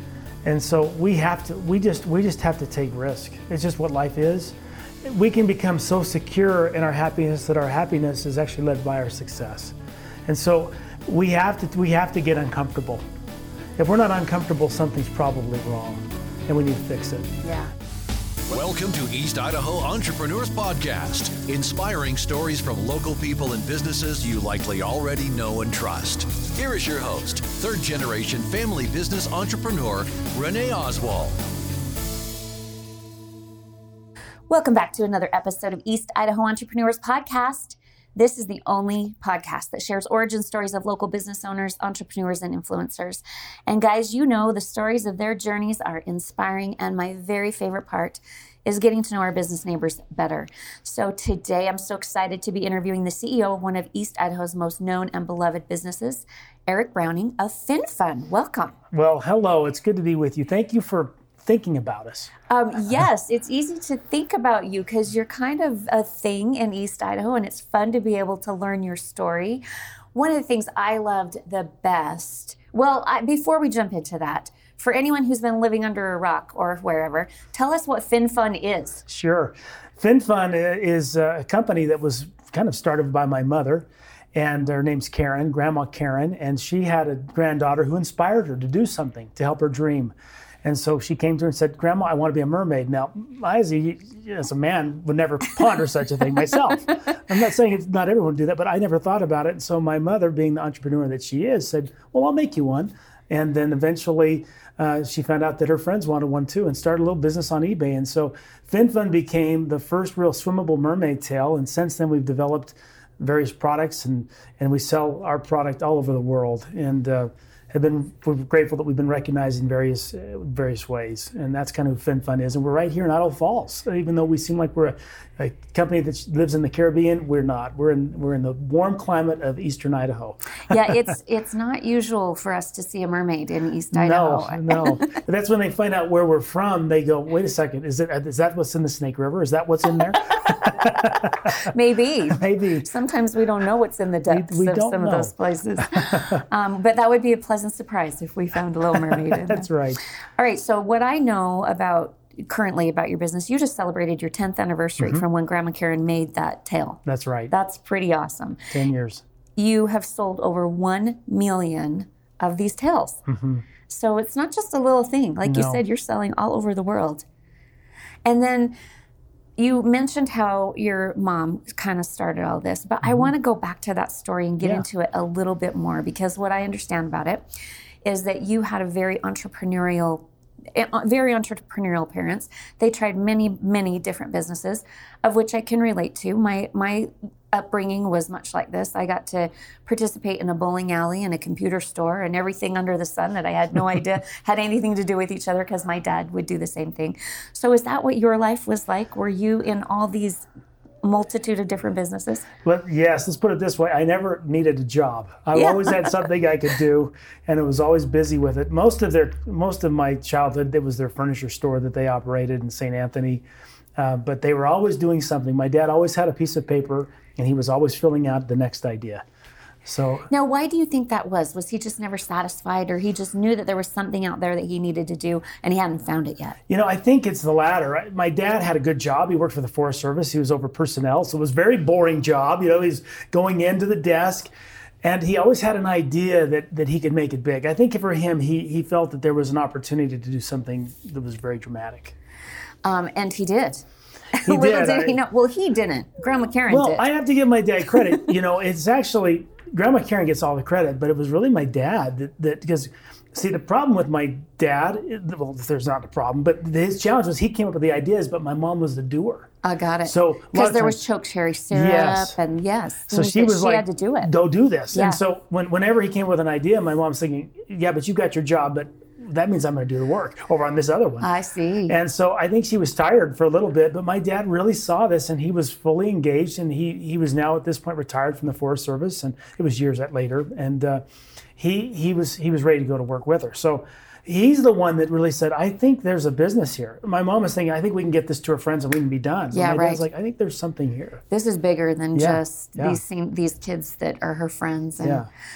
And so we have to we just we just have to take risk. It's just what life is. We can become so secure in our happiness that our happiness is actually led by our success. And so we have to we have to get uncomfortable. If we're not uncomfortable, something's probably wrong and we need to fix it. Yeah. Welcome to East Idaho Entrepreneurs Podcast, inspiring stories from local people and businesses you likely already know and trust. Here is your host, third generation family business entrepreneur, Renee Oswald. Welcome back to another episode of East Idaho Entrepreneurs Podcast. This is the only podcast that shares origin stories of local business owners, entrepreneurs, and influencers. And guys, you know the stories of their journeys are inspiring, and my very favorite part is getting to know our business neighbors better. So today I'm so excited to be interviewing the CEO of one of East Idaho's most known and beloved businesses, Eric Browning of FinFun. Welcome. Well, hello. It's good to be with you. Thank you for thinking about us. Um, yes, it's easy to think about you because you're kind of a thing in East Idaho, and it's fun to be able to learn your story. One of the things I loved the best, well, I, before we jump into that, for anyone who's been living under a rock or wherever, tell us what FinFun is. Sure. FinFun is a company that was kind of started by my mother and her name's Karen, Grandma Karen, and she had a granddaughter who inspired her to do something to help her dream. And so she came to her and said, Grandma, I want to be a mermaid. Now, I, as a, as a man, would never ponder such a thing myself. I'm not saying it's not everyone do that, but I never thought about it. And so my mother, being the entrepreneur that she is, said, Well, I'll make you one. And then eventually uh, she found out that her friends wanted one too and started a little business on eBay. And so FinFun became the first real swimmable mermaid tail. And since then, we've developed various products and, and we sell our product all over the world. And uh, have been we're grateful that we've been recognized in various uh, various ways, and that's kind of who FinFun is. And we're right here in Idaho Falls, even though we seem like we're a, a, company that lives in the Caribbean. We're not. We're in we're in the warm climate of eastern Idaho. yeah, it's it's not usual for us to see a mermaid in East Idaho. No, no. that's when they find out where we're from. They go, wait a second, is it is that what's in the Snake River? Is that what's in there? Maybe. Maybe. Sometimes we don't know what's in the depths we, we of some know. of those places. um, but that would be a pleasant surprise if we found a little mermaid in That's right. All right. So what I know about currently about your business, you just celebrated your 10th anniversary Mm-hmm. from when Grandma Karen made that tail. That's right. That's pretty awesome. Ten years. You have sold over 1 million of these tails. So it's not just a little thing. Like you Mm-hmm. Said, you're selling all over the world. And then you mentioned how your mom kind of started all this, but I want to go back to that story and get Mm-hmm. Yeah. into it a little bit more because what I understand about it is that you had a very entrepreneurial eh, very entrepreneurial parents. They tried many, many different businesses, of which I can relate to. My my upbringing was much like this. I got to participate in a bowling alley and a computer store and everything under the sun that I had no idea had anything to do with each other because my dad would do the same thing. So is that what your life was like? Were you in all these multitude of different businesses? But yes, let's put it this way: I never needed a job. I Yeah. always had something I could do, and it was always busy with it. Most of their, most of my childhood, it was their furniture store that they operated in St. Anthony. Uh, but they were always doing something. My dad always had a piece of paper, and he was always filling out the next idea. So Now, why do you think that was? Was he just never satisfied, or he just knew that there was something out there that he needed to do and he hadn't found it yet? You know, I think it's the latter. My dad had a good job. He worked for the Forest Service. He was over personnel, so it was a very boring job. You know, he's going into the desk, and he always had an idea that that he could make it big. I think for him, he he felt that there was an opportunity to do something that was very dramatic. Um, and he did. He Little did. did he know. Well, he didn't. Grandma Karen Well, did. I have to give my dad credit. you know, it's actually Grandma Karen gets all the credit, but it was really my dad that that because. See, the problem with my dad, well, there's not a problem, but his challenge was he came up with the ideas, but my mom was the doer. I got it. So, because there times- was choke cherry syrup, Yes. and yes, So she was she like, had to do it. Go do this. Yeah. And so when, whenever he came with an idea, my mom's thinking, yeah, but you got your job, but that means I'm going to do the work over on this other one. I see. And so I think she was tired for a little bit, but my dad really saw this and he was fully engaged. And he, he was now at this point retired from the Forest Service, and it was years later. And uh, he he was he was ready to go to work with her. So he's the one that really said, I think there's a business here. My mom was thinking, I think we can get this to our friends and we can be done. Yeah, and my right. dad's like, I think there's something here. This is bigger than Yeah, just yeah. these these kids that are her friends. And Yeah.